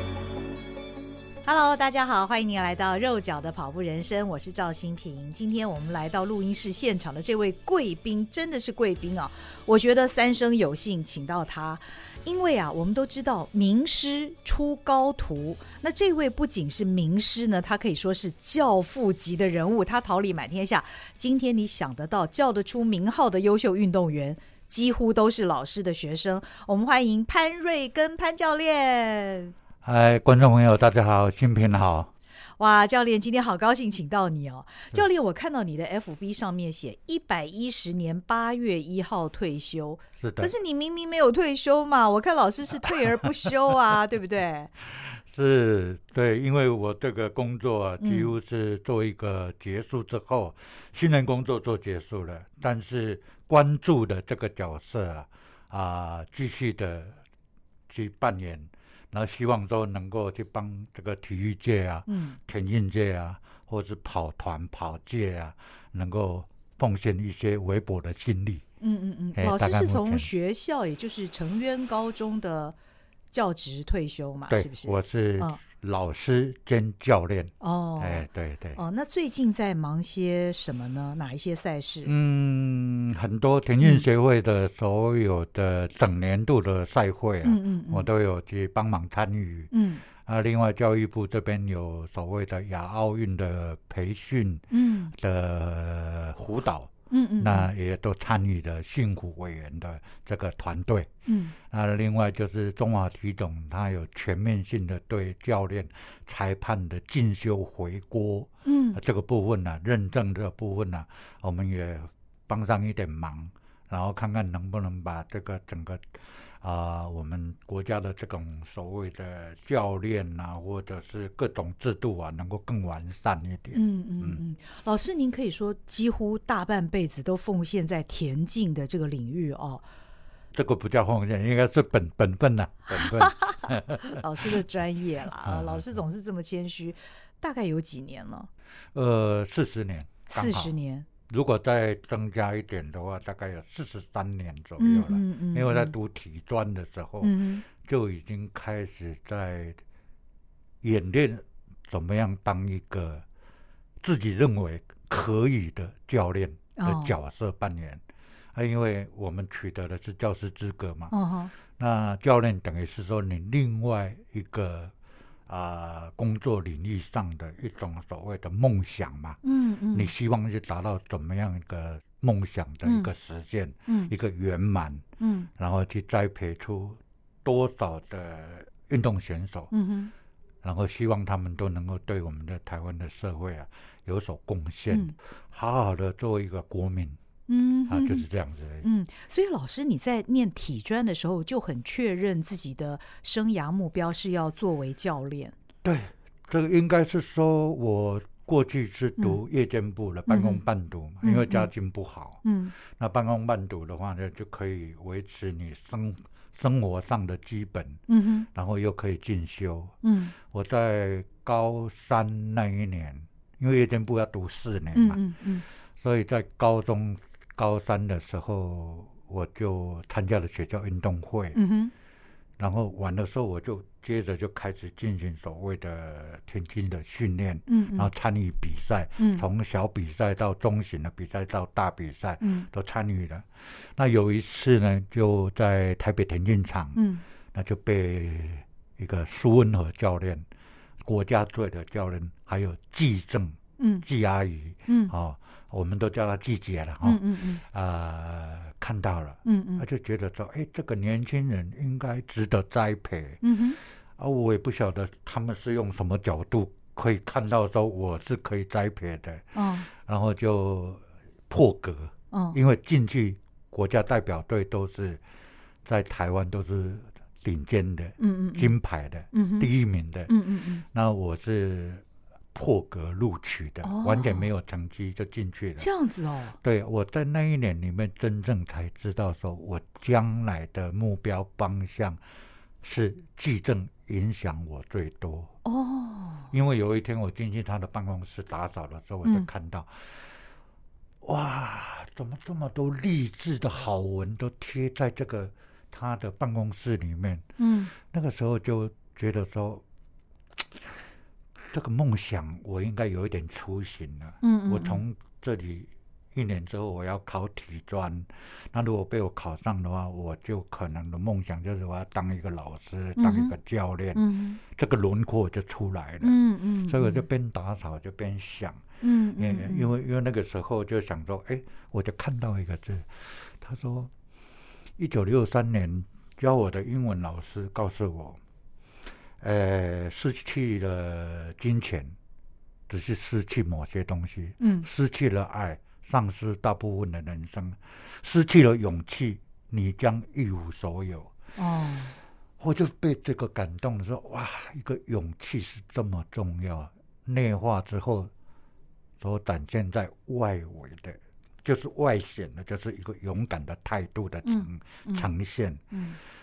Hello，大家好，欢迎您来到肉脚的跑步人生，我是赵新平。今天我们来到录音室现场的这位贵宾，真的是贵宾啊！我觉得三生有幸请到他，因为啊，我们都知道名师出高徒，那这位不仅是名师呢，他可以说是教父级的人物，他桃李满天下。今天你想得到叫得出名号的优秀运动员，几乎都是老师的学生。我们欢迎潘瑞跟潘教练。嗨，观众朋友，大家好，新平好。哇，教练，今天好高兴请到你哦！教练，我看到你的 FB 上面写一百一十年八月一号退休，是的可，是你明明没有退休嘛！我看老师是退而不休 啊，对不对？是，对，因为我这个工作啊，嗯几乎是做一个结束之后，新人工作做结束了，但是关注的这个角色啊，啊，继续的去扮演，然后希望说能够去帮这个体育界啊、嗯，田径界啊，或是跑团、跑界啊，能够奉献一些微薄的心力。嗯嗯嗯，哎老师大概是目从前学校，也就是成渊高中的教职退休嘛，对，啊是不是？我是嗯老师兼教练。哦，哎，对对，哦，那最近在忙些什么呢？哪一些赛事？嗯，很多嗯田径协会的所有的整年度的赛会啊，嗯嗯，我都有去帮忙参与。嗯啊，另外教育部这边有所谓的亚奥运的培训嗯的辅导，嗯嗯，那也都参与了训辅委员的这个团队。嗯那另外就是中华体总，它有全面性的对教练、裁判的进修回锅。嗯啊这个部分呢、认证这个部分呢、啊我们也帮上一点忙，然后看看能不能把这个整个啊、我们国家的这种所谓的教练啊，或者是各种制度啊，能够更完善一点。嗯嗯嗯，老师，您可以说几乎大半辈子都奉献在田径的这个领域 哦。这个不叫奉献，应该是本本分呐、本 分。老师的专业 啦，啊啊老师总是这么谦虚。大概有几年了？呃，四十年，刚四好十。年如果再增加一点的话，大概有四十三年左右嗯了。嗯嗯，因为我在嗯读体专的时候，嗯就已经开始在演练怎么样当一个自己认为可以的教练哦的角色扮演。啊，因为我们取得的是教师资格嘛，哦哈那教练等于是说你另外一个啊、工作领域上的一种所谓的梦想嘛，嗯嗯，你希望去达到怎么样一个梦想的一个实现，嗯一个圆满，嗯然后去栽培出多少的运动选手，嗯哼然后希望他们都能够对我们的台湾的社会啊有所贡献，嗯好好的做一个国民嗯啊，哼就是这样子而已。嗯，所以老师你在念体专的时候就很确认自己的生涯目标是要作为教练。对，这个应该是说我过去是读夜间部的、半工半读嘛，嗯因为家境不好，嗯那半工半读的话呢，就可以维持你生生活上的基本，嗯哼然后又可以进修。嗯我在高三那一年，因为夜间部要读四年嗯嘛，嗯嗯所以在高中高三的时候，我就参加了学校运动会，嗯哼然后晚的时候我就接着就开始进行所谓的田径的训练，嗯然后参与比赛，嗯从小比赛到中型的比赛到大比赛。嗯都参与了。那有一次呢，就在台北田径场，嗯那就被一个苏文和教练、国家队的教练，还有季正嗯季阿姨，嗯哦，我们都叫她季姐了哈、嗯哦嗯呃，看到了，嗯他嗯就觉得说，哎，这个年轻人应该值得栽培嗯哼啊。我也不晓得他们是用什么角度可以看到说我是可以栽培的，哦然后就破格，哦因为进去国家代表队都是在台湾都是顶尖的、嗯嗯金牌的、嗯哼第一名的，嗯嗯嗯那我是破格录取的，哦完全没有成绩就进去了。这样子哦对，我在那一年里面真正才知道，说我将来的目标方向是技正影响我最多。哦因为有一天我进去他的办公室打扫的时候，我就嗯看到，哇，怎么这么多励志的好文都贴在这个他的办公室里面，嗯那个时候就觉得说，这个梦想我应该有一点雏形了。嗯，我嗯从这里一年之后我要考体专，那如果被我考上的话，我就可能的梦想就是我要当一个老师，当嗯一哼个教练，嗯这个轮廓就出来了。嗯嗯，所以我就边打扫就边想，嗯也嗯因为因为那个时候就想说，哎，我就看到一个字，他说，一九六三年教我的英文老师告诉我，呃，失去了金钱，只是失去某些东西，嗯失去了爱，丧失大部分的人生，失去了勇气，你将一无所有。哦我就被这个感动的说，哇，一个勇气是这么重要，内化之后所展现在外围的，就是外显的，就是一个勇敢的态度的呈、嗯呈现。嗯